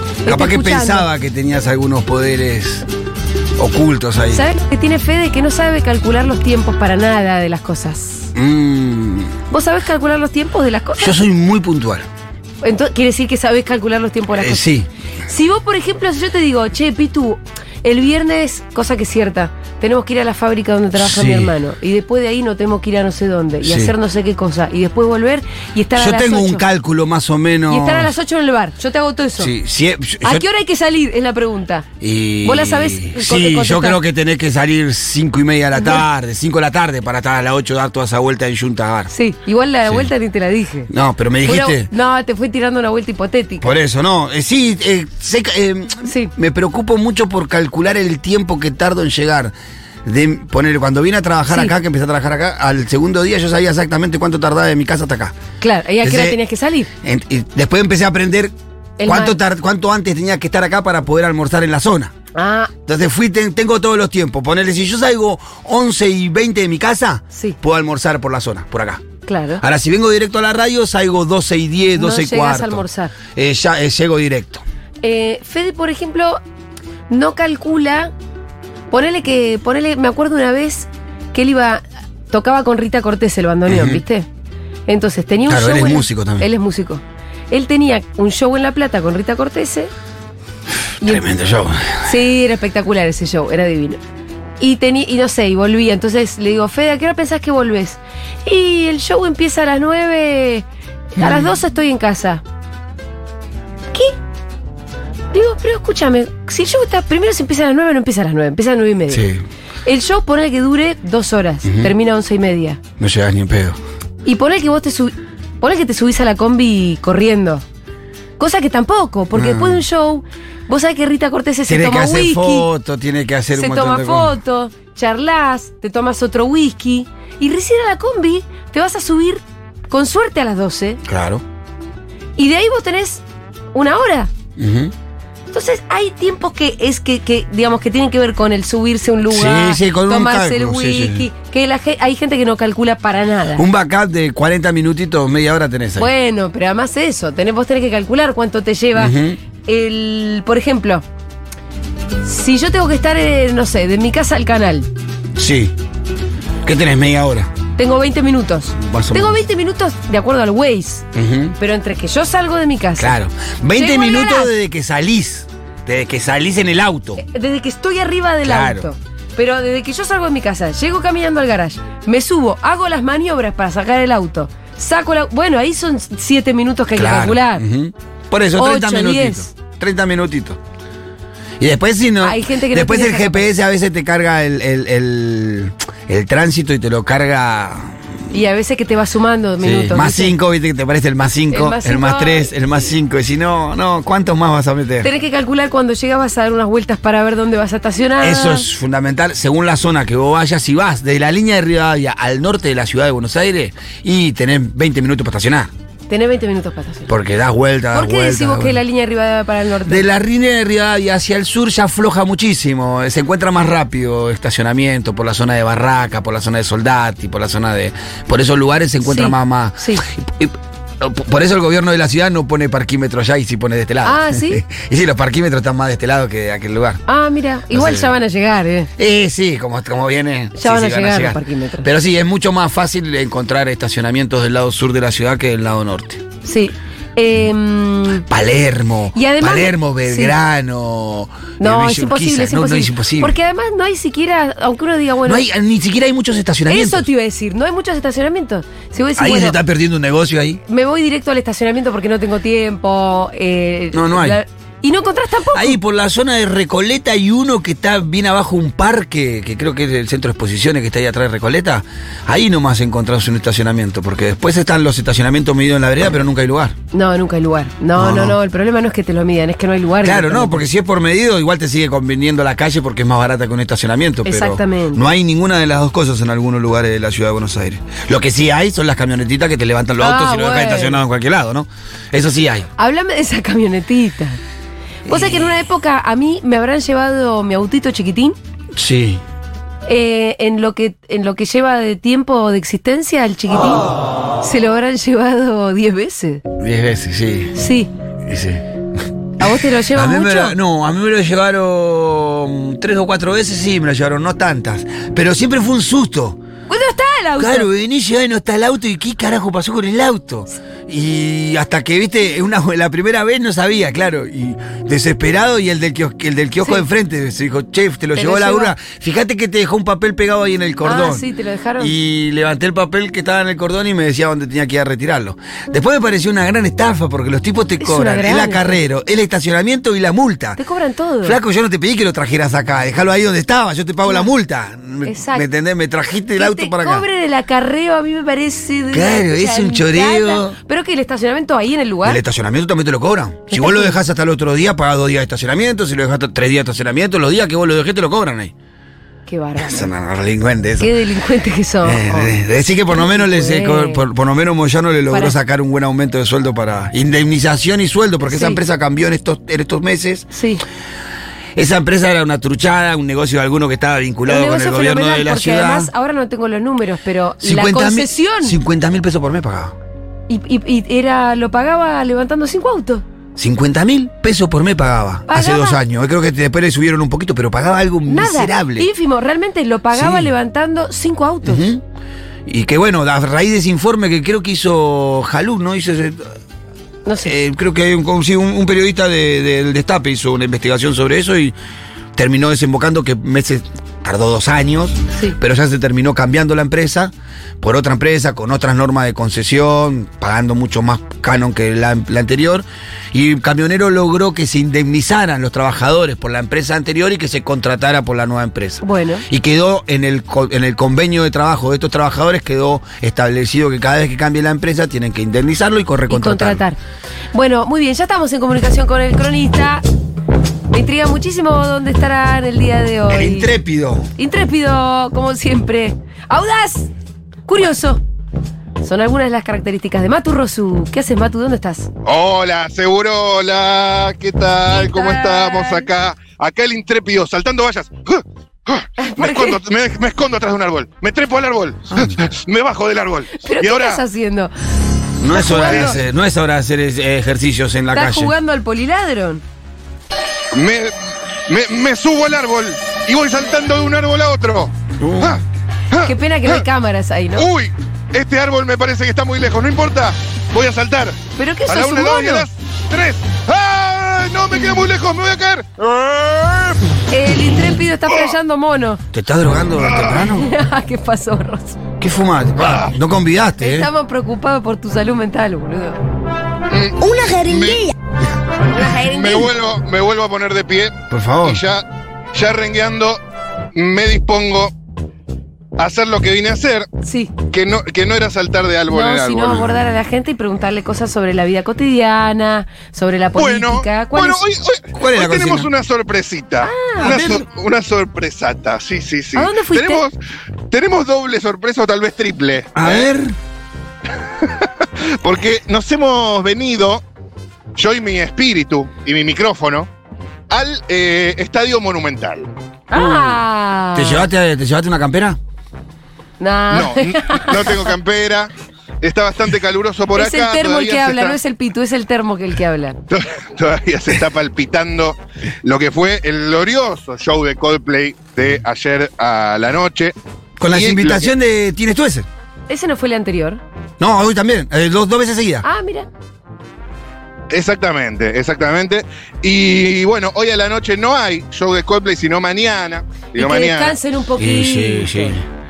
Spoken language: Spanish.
Capaz que escuchando. pensaba que tenías algunos poderes ocultos ahí. ¿Sabes que tiene Fede? Que no sabe calcular los tiempos para nada de las cosas. Mm, ¿Vos sabés calcular los tiempos de las cosas? yo soy muy puntual. Entonces, quiere decir que sabés calcular los tiempos de las Eh, cosas. sí. Si vos, por ejemplo, si yo te digo, che, Pitu, el viernes, cosa que es cierta, tenemos que ir a la fábrica donde trabaja Sí. mi hermano. Y después de ahí no tenemos que ir a no sé dónde. Y Sí. hacer no sé qué cosa. Y después volver y estar a Yo las tengo un 8. cálculo más o menos. Y estar a las 8 en el bar. Yo te hago todo eso. Sí, sí, yo- ¿A yo- qué hora hay que salir? Es la pregunta. Y- Vos la sabés con- Sí, contestar. yo creo que tenés que salir cinco y media de la tarde, cinco de la tarde para estar a las 8 dar toda esa vuelta en Yuntagar. Sí, igual la Sí. vuelta ni te la dije. No, pero me Fue una- dijiste. no, te fui tirando una vuelta hipotética. Por eso, no. Eh, sí, eh, sé que, eh, Sí. me preocupo mucho por calcular el tiempo que tardo en llegar. De poner, cuando vine a trabajar Sí. acá, que empecé a trabajar acá, al segundo día yo sabía exactamente cuánto tardaba de mi casa hasta acá. Claro, ¿y a qué hora Ese- tenías que salir? En- y después empecé a aprender El cuánto, mal. tar- cuánto antes tenía que estar acá para poder almorzar en la zona. Ah, Entonces fui, ten- tengo todos los tiempos. Ponerle, si yo salgo 11 y 20 de mi casa, Sí. puedo almorzar por la zona, por acá. claro. Ahora, si vengo directo a la radio, salgo 12 y 10, No 12 y llegas a cuarto. almorzar. Eh, ya, eh, llego directo. Eh, Fede, por ejemplo, no calcula. Ponele que. Ponele, me acuerdo una vez que él iba. Tocaba con Rita Cortés el bandoneón, Ujú. ¿viste? Entonces tenía un Claro, show. él es en- músico también. Él es músico. Él tenía un show en La Plata con Rita Cortese. y- Tremendo show. Sí, era espectacular ese show, era divino. Y, tenía, y no sé, y volvía. Entonces le digo, Fede, ¿a qué hora pensás que volvés? Y el show empieza a las 9. A las 12 estoy en casa. ¿Qué? Digo, pero escúchame, si el show está. Primero se empieza a las 9, no empieza a las 9, empieza a las 9 y media. Sí, El show pone que dure dos horas, Ujú. termina a 11 y media. no llegas ni en pedo. Y pone que vos te subís. que te subís a la combi corriendo. Cosa que tampoco, porque Ah. después de un show, vos sabés que Rita Cortés se Tiene que toma hacer whisky foto, tiene que hacer se un montón toma de cosas. foto, charlas, te tomas otro whisky y recién a la combi te vas a subir con suerte a las 12 Claro. y de ahí vos tenés una hora. Ujú. Entonces hay tiempos que es que, que, digamos que tienen que ver con el subirse a un lugar, Sí, sí, con un tomarse el cálculo, sí, whisky, sí, sí. que la ge- hay gente que no calcula para nada. Un backup de 40 minutitos, media hora tenés ahí. Bueno, pero además eso, tenés, vos tenés que calcular cuánto te lleva Ujú. el, por ejemplo, si yo tengo que estar, eh, no sé, de mi casa al canal, Sí. ¿Qué tenés? Media hora. tengo 20 minutos. Más o Tengo menos. 20 minutos de acuerdo al Waze, Ujú. pero entre que yo salgo de mi casa. Claro. 20 Llego al minutos garage. desde que salís. Desde que salís en el auto. eh, Desde que estoy arriba del Claro. auto. Pero desde que yo salgo de mi casa, llego caminando al garage, me subo, hago las maniobras para sacar el auto, saco la. Bueno, ahí son 7 minutos que hay Claro. que calcular. Ujú. Por eso, 30 Ocho, minutitos. 30 minutitos. Y después si no. Hay gente que no después tiene el esa GPS a veces te carga el, el- el- el tránsito y te lo carga Y a veces que te va sumando sí, minutos. más ¿viste? 5, viste que te parece el más 5, El más el más cinco, 3, el más 5. Y si no, no, ¿cuántos más vas a meter? Tenés que calcular cuando llegas vas a dar unas vueltas para ver dónde vas a estacionar. Eso es fundamental según la zona que vos vayas. Si vas de la línea de Rivadavia al norte de la ciudad de Buenos Aires y tenés 20 minutos para estacionar. Tenés 20 minutos para estacionar. Porque das vuelta, das ¿Por qué vuelta, decimos das que la vuelta. línea arriba va para el norte? De la línea de Rivadavia hacia el sur ya afloja muchísimo. eh, Se encuentra más rápido estacionamiento por la zona de Barraca, por la zona de Soldati, por la zona de. Por esos lugares se encuentra Sí, más. más. sí. Y- y- por eso el gobierno de la ciudad no pone parquímetros ya y sí pone de este lado. Ah, ¿sí? y sí, los parquímetros están más de este lado que de aquel lugar. Ah, mira, igual sé. ya van a llegar, ¿eh? Eh, sí, como, como viene. Ya sí, van sí, a llegar los parquímetros. Pero sí, es mucho más fácil encontrar estacionamientos del lado sur de la ciudad que del lado norte. Sí. Em, Palermo, Y además- Palermo, sí. Belgrano. No, eh, es imposible, Urquiza. es No, imposible. no es imposible. Porque además no hay siquiera, aunque uno diga, bueno, no hay, ni siquiera hay muchos estacionamientos. eso te iba a decir, no hay muchos estacionamientos. Si vos decís, ahí bueno, se está perdiendo un negocio ahí. me voy directo al estacionamiento porque no tengo tiempo. eh, No, no hay. y no encontrás tampoco. Ahí por la zona de Recoleta hay uno que está bien abajo un parque, que creo que es el centro de exposiciones que está ahí atrás de Recoleta. Ahí nomás encontrás un estacionamiento, porque después están los estacionamientos medidos en la vereda, pero nunca hay lugar. No, nunca hay lugar. No, No, no, no, no. el problema no es que te lo midan, es que no hay lugar. Claro, no, directamente. porque si es por medido, igual te sigue conviniendo la calle porque es más barata que un estacionamiento. Pero Exactamente. No hay ninguna de las dos cosas en algunos lugares de la ciudad de Buenos Aires. Lo que sí hay son las camionetitas que te levantan los Ah, autos y los dejan bueno. estacionados en cualquier lado, ¿no? Eso sí hay. Háblame de esa camionetita. Vos sabés que Eh. en una época a mí me habrán llevado mi autito chiquitín. Sí. eh, en, lo que, en lo que lleva de tiempo de existencia el chiquitín, Se lo habrán llevado 10 veces. Diez veces, sí. Sí. y sí. ¿A vos te lo llevan A mí mucho? me lo- no, a mí me lo llevaron tres o cuatro veces, sí, me lo llevaron, no tantas. Pero siempre fue un susto. ¿Cuándo está el auto? Claro, venís y no está el auto y qué carajo pasó con el auto. Y hasta que, viste, una, la primera vez no sabía, claro. Y desesperado y el del, kios- el del kiosco Sí. de enfrente se dijo, chef, te lo Te llevó lo la llevó. Ah, urna. Fíjate que te dejó un papel pegado ahí en el cordón. sí, te lo dejaron. Y levanté el papel que estaba en el cordón y me decía dónde tenía que ir a retirarlo. Después me pareció una gran estafa porque los tipos te Es cobran una el gran- acarrero, el estacionamiento y la multa. Te cobran todo. Flaco, yo no te pedí que lo trajeras acá, déjalo ahí donde estaba, yo te pago la multa. Me- Exacto. ¿Me entendés? Me trajiste el Que auto te para acá. cobren el acarreo, a mí me parece. de Claro, una es un chantada. choreo. Pero que el estacionamiento ahí en el lugar. El estacionamiento también te lo cobran. Si vos lo dejás hasta el otro día, pagás dos días de estacionamiento. Si lo dejás hasta tres días de estacionamiento, los días que vos lo dejés te lo cobran ahí. Qué barato. Son delincuentes eso. Qué delincuentes que son. Eh, eh, decir que por lo menos les, eh, Bueno. co- por, por lo menos Moyano le logró Para- sacar un buen aumento de sueldo para indemnización y sueldo, porque esa Sí. empresa cambió en estos, en estos meses. Sí. Esa empresa era una truchada, un negocio de alguno que estaba vinculado Un con el negocio gobierno fenomenal, de la porque ciudad. además, ahora no tengo los números, pero la 50.000 concesión. 50 mil pesos por mes pagaba. Y, y- y era, lo pagaba levantando cinco autos. 50 mil pesos por mes pagaba, hace Pagaba- dos años. Creo que después le subieron un poquito, pero pagaba algo Nada. miserable. Ínfimo, realmente lo pagaba Sí. levantando cinco autos. Ujú. Y que bueno, a raíz de ese informe que creo que hizo Jalú, ¿no? Hizo ese- No sé. eh, creo que hay un, sí, un- un periodista de- del Destape hizo una investigación sobre eso y terminó desembocando que meses, tardó dos años, Sí. pero ya se terminó cambiando la empresa por otra empresa, con otras normas de concesión, pagando mucho más canon que la, la anterior. Y Camionero logró que se indemnizaran los trabajadores por la empresa anterior y que se contratara por la nueva empresa. Bueno. Y quedó en el, co- en el convenio de trabajo de estos trabajadores, quedó establecido que cada vez que cambie la empresa tienen que indemnizarlo y y correcontratarlo. contratar. Bueno, muy bien, ya estamos en comunicación con el cronista. Me intriga muchísimo dónde estará en el día de hoy. El intrépido. Intrépido, como siempre. Audaz, curioso. Son algunas de las características de Matu Rosu. ¿Qué haces, Matu? ¿Dónde estás? Hola, seguro, hola, ¿qué tal? ¿Qué ¿Cómo tal? estamos acá? Acá el intrépido, saltando vallas. ¿Por qué? Me Ah, escondo, me, me escondo atrás de un árbol, me trepo al árbol, me bajo del árbol. ¿Pero y qué ahora, estás haciendo? No es hora de jugando? hacer, no es hora de hacer eh, ejercicios en la ¿Estás calle. jugando al poliladron? me, me- me subo al árbol y voy saltando de un árbol a otro. Uh. Ah, ah, Qué pena que no hay ah. cámaras ahí, ¿no? Uy, este árbol me parece que está muy lejos, no importa, voy a saltar. ¿Pero qué A la sos, un una, dos y a mono? las tres. ¡Ah! No, me quedé muy lejos, me voy a caer. ¡Ah! El intrépido Oh. está fallando mono. ¿Te estás drogando temprano? Ah, ¿Qué pasó, Rosu? ¿Qué fumas? Ah, No convidaste, ¿eh? Estamos preocupados por tu salud mental, boludo. Una jeringuilla. Me vuelvo, me vuelvo a poner de pie. Por favor. Y ya, ya rengueando, me dispongo a hacer lo que vine a hacer, Sí. que no, que no era saltar de árbol en No, árbol. sino abordar a la gente y preguntarle cosas sobre la vida cotidiana, sobre la bueno, política. ¿Cuál bueno es- Ah, hoy, hoy- ¿Cuál es hoy la tenemos consigna? una sorpresita. una, sor- una sorpresata, sí, sí, sí. ¿A dónde fuiste? Tenemos, tenemos doble sorpresa o tal vez triple. ¿eh? A ver. Porque nos hemos venido, yo y mi espíritu y mi micrófono, al eh, Estadio Monumental. Ah. ¿Te llevaste, ¿Te llevaste una campera? Nah. No, n- no tengo campera. Está bastante caluroso por es acá. el termo el todavía que se habla, está- no es el pitu, es el termo que el que habla. to- Todavía se está palpitando lo que fue el glorioso show de Coldplay de ayer a la noche. Con la Y lo invitación de ¿Tienes tú ese? Ese no fue el anterior. No, hoy también. eh, dos, dos veces seguidas. Ah, mira. que- Exactamente, exactamente. Y bueno, hoy a la noche no hay show de Coldplay, sino mañana. Y Sino que mañana. descansen un poquito.